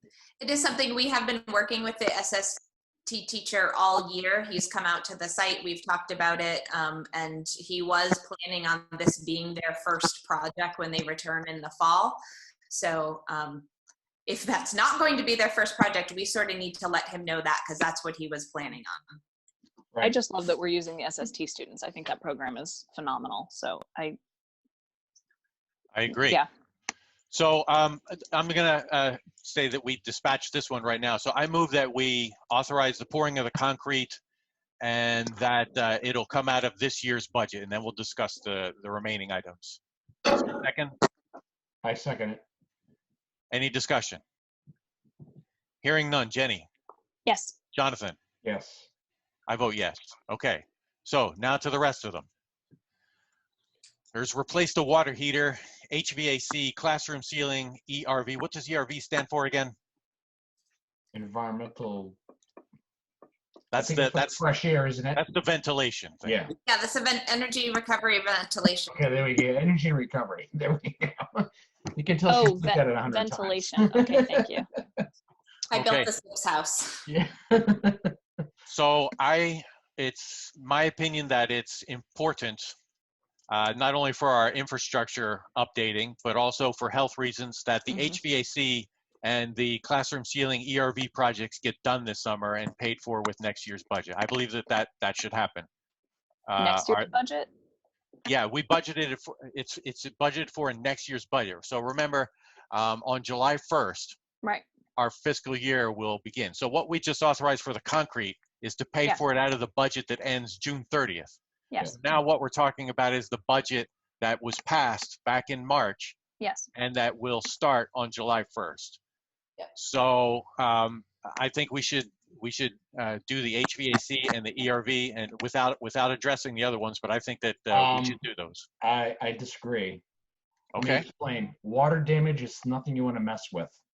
It is something we have been working with the SST teacher all year. He's come out to the site, we've talked about it, um, and he was planning on this being their first project when they return in the fall. So um, if that's not going to be their first project, we sort of need to let him know that because that's what he was planning on. I just love that we're using the SST students. I think that program is phenomenal. So I, I agree. yeah, So um, I'm going to say that we dispatch this one right now. So I move that we authorize the pouring of the concrete and that uh, it'll come out of this year's budget, and then we'll discuss the, the remaining items. Is there a Second, I second it. any discussion? Hearing none. Jenny? yes, Jonathan? Yes. I vote yes. Okay, so now to the rest of them. There's replace the water heater, HVAC, classroom ceiling, ERV. What does ERV stand for again? Environmental. I That's think the, it's like that's, Fresh air, isn't it? that's the ventilation thing. Yeah. Yeah, this event, energy recovery ventilation. Okay, there we go. Energy recovery. There we go. You can tell Oh, she's looked ve- at it a hundred times. ventilation. Okay, thank you. I Okay. built this this house. Yeah. So I, it's my opinion that it's important, uh, not only for our infrastructure updating, but also for health reasons that the Mhm. HVAC and the classroom ceiling ERV projects get done this summer and paid for with next year's budget. I believe that that, that should happen. Uh, Next our- year's budget, yeah, we budgeted it for, it's, it's budgeted for in next year's budget. So remember, um, on July 1st, right, our fiscal year will begin. So what we just authorized for the concrete is to pay Yeah. for it out of the budget that ends June 30th. yes, Now what we're talking about is the budget that was passed back in March yes, and that will start on July 1st. Yep. So um, I think we should, we should uh, do the HVAC and the ERV and without, without addressing the other ones, but I think that uh, Um, we should do those. I, I disagree. Let me Okay? Explain. Water damage is nothing you want to mess with.